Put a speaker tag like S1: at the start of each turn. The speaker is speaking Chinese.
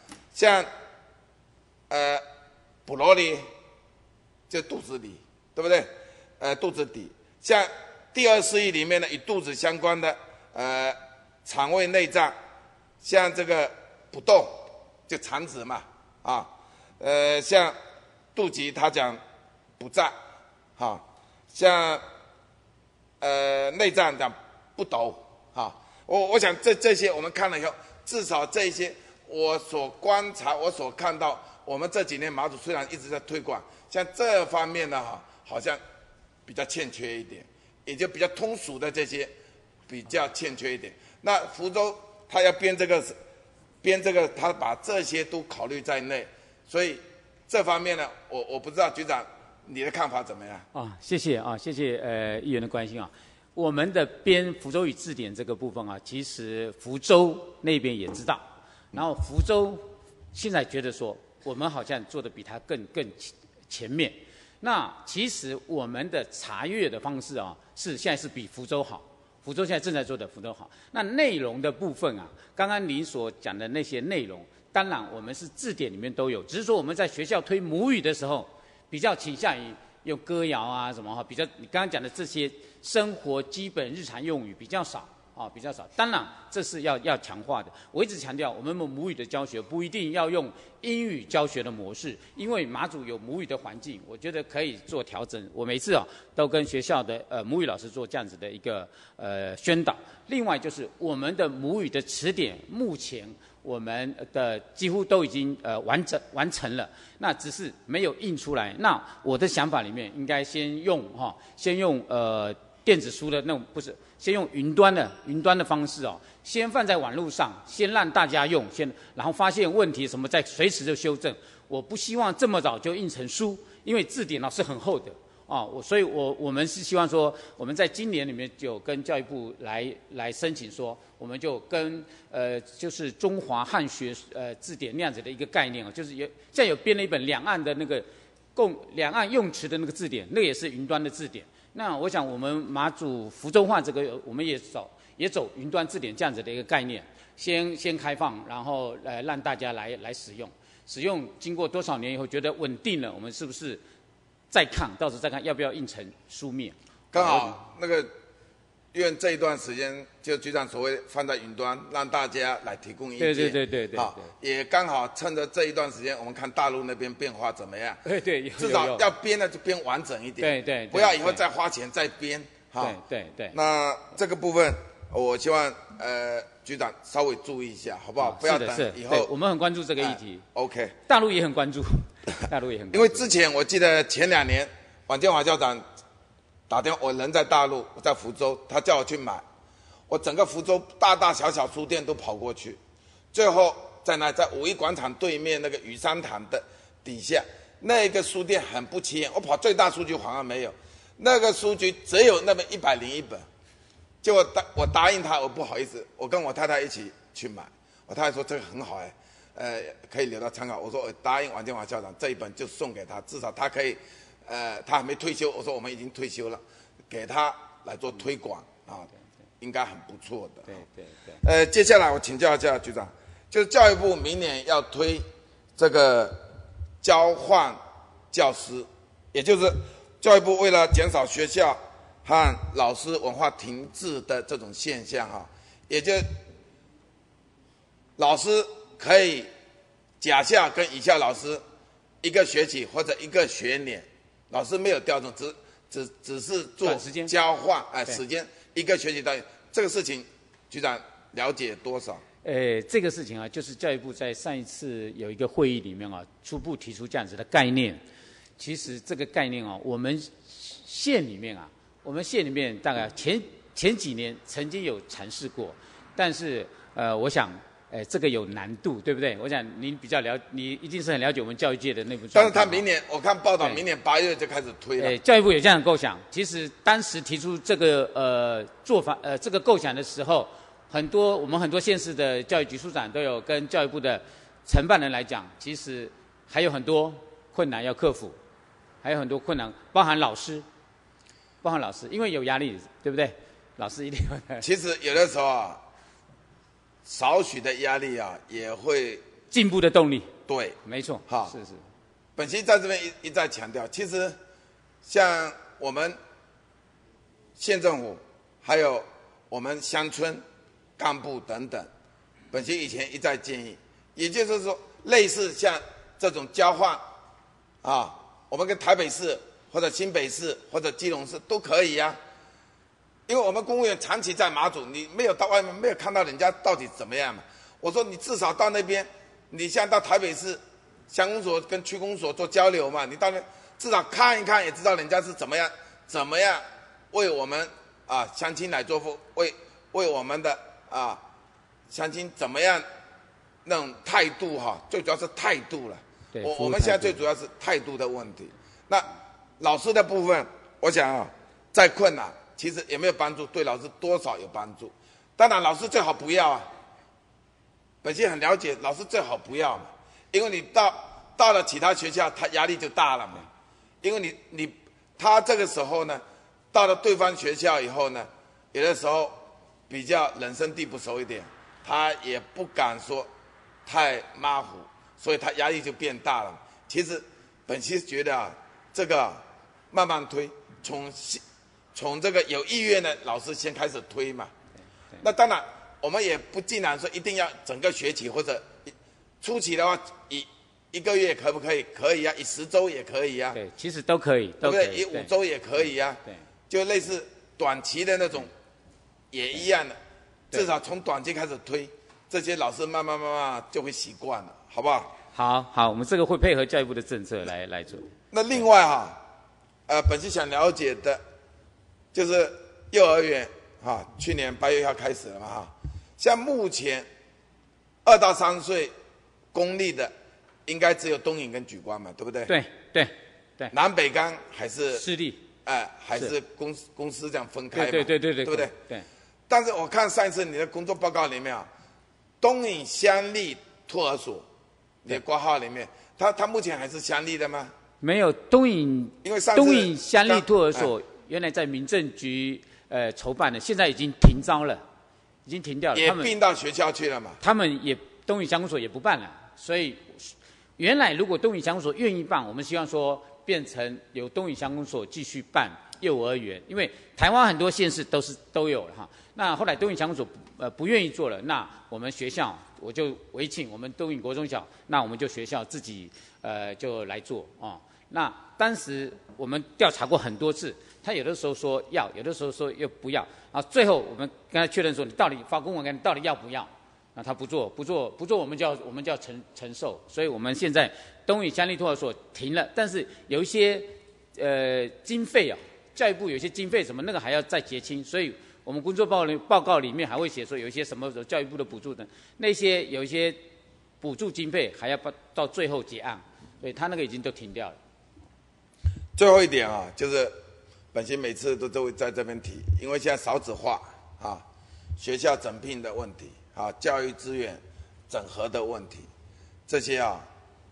S1: 像呃布罗里就肚子里，对不对？呃肚子底，像。第二释义里面呢，与肚子相关的，呃，肠胃内脏，像这个不动，就肠子嘛，啊，呃，像肚脐，他讲不在，哈，像呃内脏讲不抖，哈，我我想这这些我们看了以后，至少这些我所观察，我所看到，我们这几年马祖虽然一直在推广，像这方面呢，哈，好像比较欠缺一点。也就比较通俗的这些，比较欠缺一点。那福州他要编这个，编这个，他把这些都考虑在内。所以这方面呢，我我不知道局长你的看法怎么样？
S2: 啊，谢谢啊，谢谢呃议员的关心啊。我们的编福州语字典这个部分啊，其实福州那边也知道。然后福州现在觉得说，我们好像做的比他更更前面。那其实我们的查阅的方式啊，是现在是比福州好。福州现在正在做的福州好。那内容的部分啊，刚刚您所讲的那些内容，当然我们是字典里面都有，只是说我们在学校推母语的时候，比较倾向于用歌谣啊什么哈，比较你刚刚讲的这些生活基本日常用语比较少。啊，比较少。当然，这是要要强化的。我一直强调，我们母母语的教学不一定要用英语教学的模式，因为马祖有母语的环境，我觉得可以做调整。我每次啊，都跟学校的呃母语老师做这样子的一个呃宣导。另外就是我们的母语的词典，目前我们的几乎都已经呃完整完成了，那只是没有印出来。那我的想法里面，应该先用哈，先用呃。电子书的那种不是，先用云端的云端的方式哦，先放在网络上，先让大家用，先然后发现问题什么，再随时就修正。我不希望这么早就印成书，因为字典呢是很厚的，啊，我所以我我们是希望说，我们在今年里面就跟教育部来来申请说，我们就跟呃就是中华汉学呃字典那样子的一个概念啊，就是有现在有编了一本两岸的那个共两岸用词的那个字典，那也是云端的字典。那我想我们马祖福州话这个我们也走也走云端字典这样子的一个概念，先先开放，然后呃让大家来来使用。使用经过多少年以后觉得稳定了，我们是不是再看到时候再看要不要印成书面？
S1: 刚好那个愿这一段时间就局长所谓放在云端，让大家来提供意见。
S2: 对对对对对。
S1: 好，也刚好趁着这一段时间，我们看大陆那边变化怎么样？
S2: 对对，
S1: 至少要编的就编完整一点。
S2: 对对。
S1: 不要以后再花钱再编。
S2: 对对对。
S1: 那这个部分，我希望呃。局长稍微注意一下，好不好？不要等以后。
S2: 我们很关注这个议题。
S1: OK。
S2: 大陆也很关注，大陆也很。
S1: 因为之前我记得前两年，王建华校长打电话，我人在大陆，我在福州，他叫我去买，我整个福州大大小小书店都跑过去，最后在那在五一广场对面那个雨山堂的底下，那个书店很不起眼，我跑最大书局好像没有，那个书局只有那么一百零一本。结果答我答应他，我不好意思，我跟我太太一起去买。我太太说这个很好哎，呃，可以留到参考。我说我答应王建华校长这一本就送给他，至少他可以，呃，他还没退休。我说我们已经退休了，给他来做推广啊，应该很不错的。
S2: 对对对。
S1: 呃，接下来我请教一下局长，就是教育部明年要推这个交换教师，也就是教育部为了减少学校。和老师文化停滞的这种现象啊，也就老师可以甲校跟乙校老师一个学期或者一个学年，老师没有调动，只只只是做交换哎，时间一个学期到这个事情，局长了解多少？
S2: 呃，这个事情啊，就是教育部在上一次有一个会议里面啊，初步提出这样子的概念。其实这个概念啊，我们县里面啊。我们县里面大概前前几年曾经有尝试过，但是呃，我想，呃，这个有难度，对不对？我想您比较了，你一定是很了解我们教育界的内部。
S1: 但是他明年，我看报道，明年八月就开始推了。
S2: 教育部有这样的构想。其实当时提出这个呃做法呃这个构想的时候，很多我们很多县市的教育局处长都有跟教育部的承办人来讲，其实还有很多困难要克服，还有很多困难，包含老师。包含老师，因为有压力，对不对？老师一定会。
S1: 其实有的时候啊，少许的压力啊，也会
S2: 进步的动力。
S1: 对，
S2: 没错。
S1: 哈，
S2: 是是。
S1: 本席在这边一一再强调，其实像我们县政府，还有我们乡村干部等等，本席以前一再建议，也就是说，类似像这种交换啊，我们跟台北市。或者新北市或者基隆市都可以呀，因为我们公务员长期在马祖，你没有到外面，没有看到人家到底怎么样嘛。我说你至少到那边，你像到台北市乡公所跟区公所做交流嘛，你到那至少看一看，也知道人家是怎么样怎么样为我们啊乡亲来做服，为为我们的啊乡亲怎么样那种态度哈，最主要是态度了。我我们现在最主要是态度的问题，那。老师的部分，我想啊，再困难，其实也没有帮助，对老师多少有帮助。当然，老师最好不要啊。本溪很了解，老师最好不要嘛，因为你到到了其他学校，他压力就大了嘛。因为你你他这个时候呢，到了对方学校以后呢，有的时候比较人生地不熟一点，他也不敢说太马虎，所以他压力就变大了。其实本溪觉得啊，这个。慢慢推，从从这个有意愿的老师先开始推嘛。那当然，我们也不尽然说一定要整个学期或者初期的话，一一个月可不可以？可以啊，以十周也可以啊。
S2: 对，其实都可以，
S1: 对不对？以五周也可以啊。
S2: 对，
S1: 就类似短期的那种，也一样的。至少从短期开始推，这些老师慢慢慢慢就会习惯了，好不好？
S2: 好好，我们这个会配合教育部的政策来来做。
S1: 那另外哈。呃，本期想了解的，就是幼儿园啊，去年八月要开始了嘛哈。像目前二到三岁公立的，应该只有东影跟举光嘛，对不对？
S2: 对对。对
S1: 南北干还是
S2: 私立，
S1: 哎、还
S2: 是
S1: 是公司公司这样分开嘛？
S2: 对对对对对，
S1: 对不对？
S2: 对，
S1: 但是我看上一次你的工作报告里面啊，东引乡立托儿所，你的挂号里面，它它目前还是乡立的吗？
S2: 没有东引
S1: 因为上
S2: 东引乡立托儿所原来在民政局呃筹办的，现在已经停招了，已经停掉了。
S1: 也
S2: 他们
S1: 并到学校去了嘛？
S2: 他们也东引乡公所也不办了，所以原来如果东引乡公所愿意办，我们希望说变成由东引乡公所继续办幼儿园，因为台湾很多县市都是都有了哈。那后来东引乡公所呃不愿意做了，那我们学校我就委请我们东引国中小，那我们就学校自己呃就来做啊、那当时我们调查过很多次，他有的时候说要，有的时候说又不要，啊，最后我们跟他确认说你到底发公文给你到底要不要？那他不做，不做，不做，我们就要我们就要承承受。所以我们现在东宇乡立托儿所停了，但是有一些呃经费啊，教育部有些经费什么那个还要再结清，所以我们工作报里报告里面还会写说有一些什么教育部的补助的，那些有一些补助经费还要到到最后结案，所以他那个已经都停掉了。
S1: 最后一点啊，就是本席每次都都会在这边提，因为现在少子化啊，学校整聘的问题啊，教育资源整合的问题，这些啊，